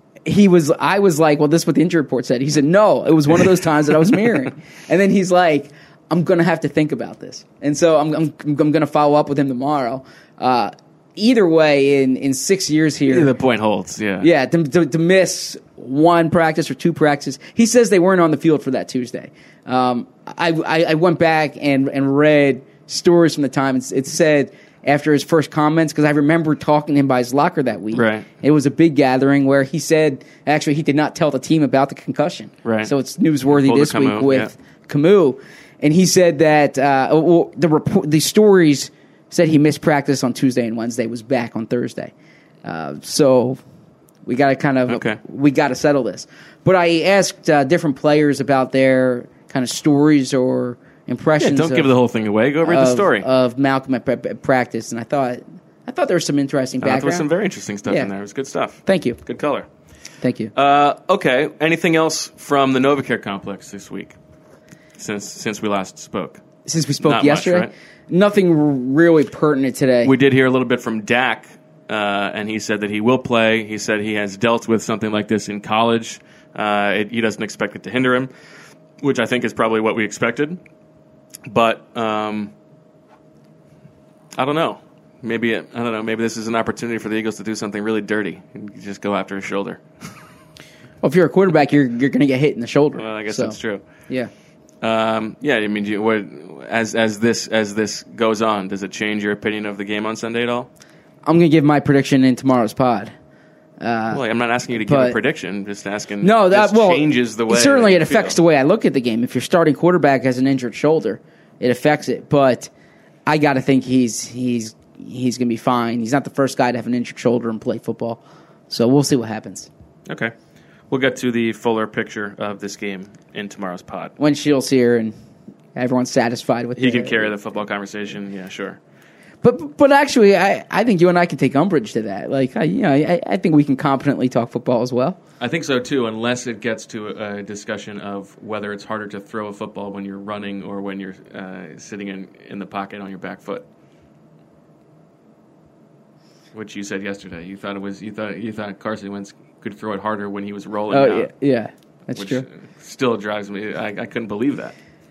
he was I was like, Well, this is what the injury report said. He said, No, it was one of those times that I was mirroring. and then he's like, I'm gonna have to think about this. And so I'm I'm, I'm gonna follow up with him tomorrow. Uh, either way, in in six years here The point holds. Yeah. yeah, to, to, to miss one practice or two practices. He says they weren't on the field for that Tuesday. Um, I, I, I went back and, and read stories from the time. It's, it said after his first comments, because I remember talking to him by his locker that week. Right. It was a big gathering where he said, actually, he did not tell the team about the concussion. Right. So it's newsworthy Pulled a this week Camus, with yeah. Camus. And he said that uh, well, the, report, the stories said he missed practice on Tuesday and Wednesday, was back on Thursday. Uh, so we got to kind of Okay. we got to settle this. But I asked uh, different players about their kind of stories or Yeah, impressions. don't of, give the whole thing away. Go read of, uh, the story. of Malcolm at, pra- at practice, and I thought I thought there was some interesting Uh, background. there was some very interesting stuff Yeah. in there. It was good stuff. Thank you, Good color. thank you. Uh, okay. Anything else from the NovaCare complex this week? Since since we last spoke, Since we spoke not much, yesterday, right? nothing r- really pertinent today. we did hear a little bit from Dak, uh, and he said that he will play. He said he has dealt with something like this in college. Uh, it, he doesn't expect it to hinder him, which I think is probably what we expected. But um, I don't know. Maybe it, I don't know. Maybe this is an opportunity for the Eagles to do something really dirty and just go after his shoulder. well, Oh, if you're a quarterback, you're you're going to get hit in the shoulder. Well, I guess So, that's true. Yeah. Um, yeah, I mean, do you, what, as as this as this goes on, does it change your opinion of the game on Sunday at all? I'm going to give my prediction in tomorrow's pod. well, I'm not asking you to give but- a prediction. Just asking. No, that this well changes the way. Certainly, that it you affects feel. the way I look at the game. If your starting quarterback has an injured shoulder, it affects it. But I got to think he's he's he's going to be fine. He's not the first guy to have an injured shoulder and play football, so we'll see what happens. Okay. we'll get to the fuller picture of this game in tomorrow's pod. when Shields here and everyone's satisfied with He their- can carry the football conversation. Yeah, sure. But but actually, I, I think you and I can take umbrage to that. Like I, you know, I, I think we can competently talk football as well. I think so too, unless it gets to a discussion of whether it's harder to throw a football when you're running or when you're uh, sitting in, in the pocket on your back foot. Which you said yesterday. You thought it was you thought you thought Carson Wentz could throw it harder when he was rolling. Oh out, yeah, yeah, that's which true. still drives me. I, I couldn't believe that.